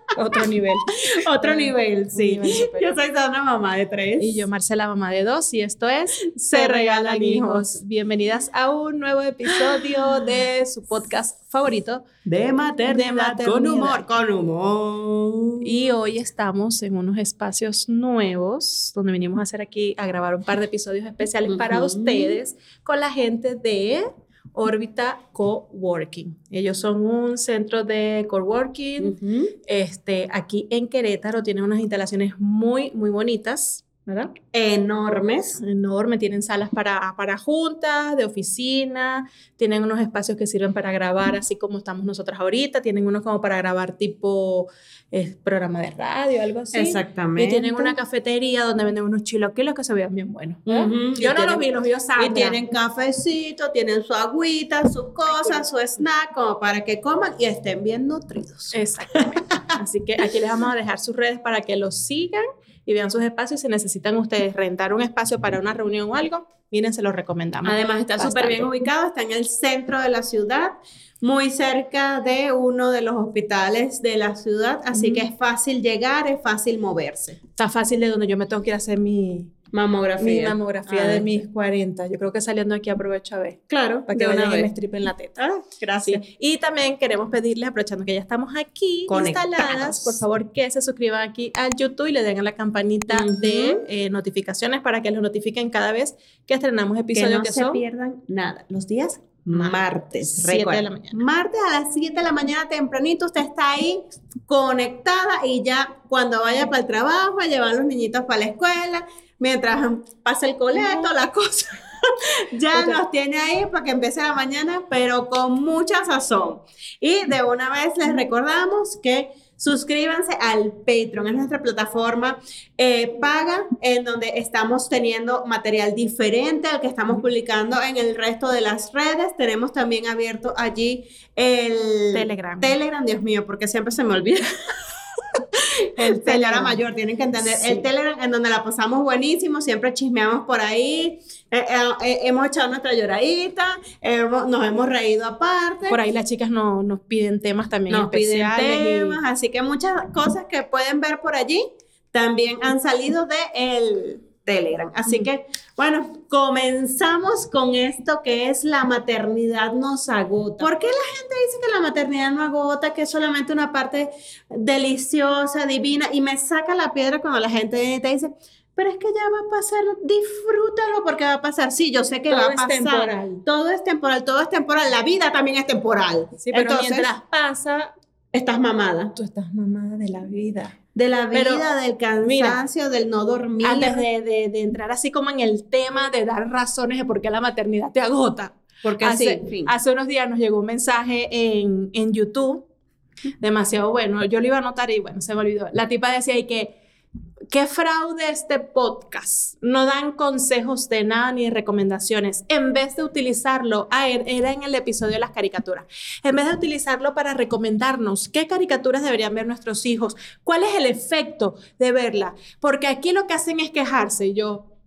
Otro nivel. Otro nivel, sí. Nivel yo soy Sandra, mamá de tres. Y yo, Marcela, mamá de dos. Y esto es Se Regalan Hijos. Bienvenidas a un nuevo episodio de su podcast favorito. De maternidad, de maternidad. Con humor. Con humor. Y hoy estamos en unos espacios nuevos donde venimos a hacer aquí, a grabar un par de episodios especiales uh -huh. para ustedes con la gente de... Órbita Coworking. Ellos son un centro de coworking. Uh -huh. este, aquí en Querétaro tienen unas instalaciones muy, muy bonitas. ¿Verdad? Enormes. Enormes. Tienen salas para, para juntas, de oficina, tienen unos espacios que sirven para grabar, así como estamos nosotras ahorita. Tienen unos como para grabar tipo eh, programa de radio, algo así. Exactamente. Y tienen una cafetería donde venden unos chiloquilos que se vean bien buenos. Uh -huh. Yo y no tienen, los vi, los vio Sandra. Y tienen cafecito, tienen su agüita, sus cosas, su snack, como para que coman y estén bien nutridos. Exactamente. así que aquí les vamos a dejar sus redes para que los sigan y vean sus espacios. Si necesitan ustedes rentar un espacio para una reunión o algo, miren, se los recomendamos. Además, está súper bien ubicado, está en el centro de la ciudad, muy cerca de uno de los hospitales de la ciudad, así mm -hmm. que es fácil llegar, es fácil moverse. Está fácil de donde yo me tengo que ir a hacer mi, Mamografía. Mi mamografía ah, de mis 40. Yo creo que saliendo aquí aprovecho a ver. Claro, para que vayan y me stripen la teta. Ah, gracias. Sí. Y también queremos pedirles, aprovechando que ya estamos aquí Conectados. instaladas, por favor que se suscriban aquí al YouTube y le den a la campanita uh -huh. de eh, notificaciones para que los notifiquen cada vez que estrenamos episodios que, no que se son. pierdan nada. Los días martes. Recuerda. de la mañana. Martes a las 7 de la mañana tempranito, usted está ahí conectada y ya cuando vaya para el trabajo, a llevar a los niñitos para la escuela, mientras pasa el coleto, la cosa. ya Entonces, nos tiene ahí para que empiece la mañana, pero con mucha sazón. Y de una vez les recordamos que suscríbanse al Patreon, es nuestra plataforma eh, paga en donde estamos teniendo material diferente al que estamos publicando en el resto de las redes. Tenemos también abierto allí el Telegram. Telegram, Dios mío, porque siempre se me olvida. el Telegram mayor, tienen que entender. Sí. El Telegram en donde la pasamos buenísimo, siempre chismeamos por ahí, eh, eh, hemos echado nuestra lloradita, eh, nos hemos reído aparte. Por ahí las chicas no, nos piden temas también. Nos piden temas, y... así que muchas cosas que pueden ver por allí también han salido de el Telegram. Así que, bueno, comenzamos con esto que es la maternidad nos agota. ¿Por qué la gente dice que la maternidad no agota, que es solamente una parte deliciosa, divina? Y me saca la piedra cuando la gente te dice, pero es que ya va a pasar, disfrútalo porque va a pasar. Sí, yo sé que todo va a pasar. Es temporal. Todo es temporal, todo es temporal, la vida también es temporal. Sí, pero Entonces, mientras pasa, estás mamada. Tú estás mamada de la vida de la vida, Pero, del cansancio, mira, del no dormir. Antes de, de, de, entrar así como en el tema de dar razones de por qué la maternidad te agota. Porque hace, así, hace unos días nos llegó un mensaje en, en YouTube Demasiado bueno. Yo lo iba a anotar y bueno, se me olvidó. La tipa decía y que, qué fraude este podcast. No dan consejos de nada ni recomendaciones. En vez de utilizarlo, ah, er- era en el episodio de las caricaturas. En vez de utilizarlo para recomendarnos qué caricaturas deberían ver nuestros hijos, cuál es el efecto de verla. Porque aquí lo que hacen es quejarse. Y yo,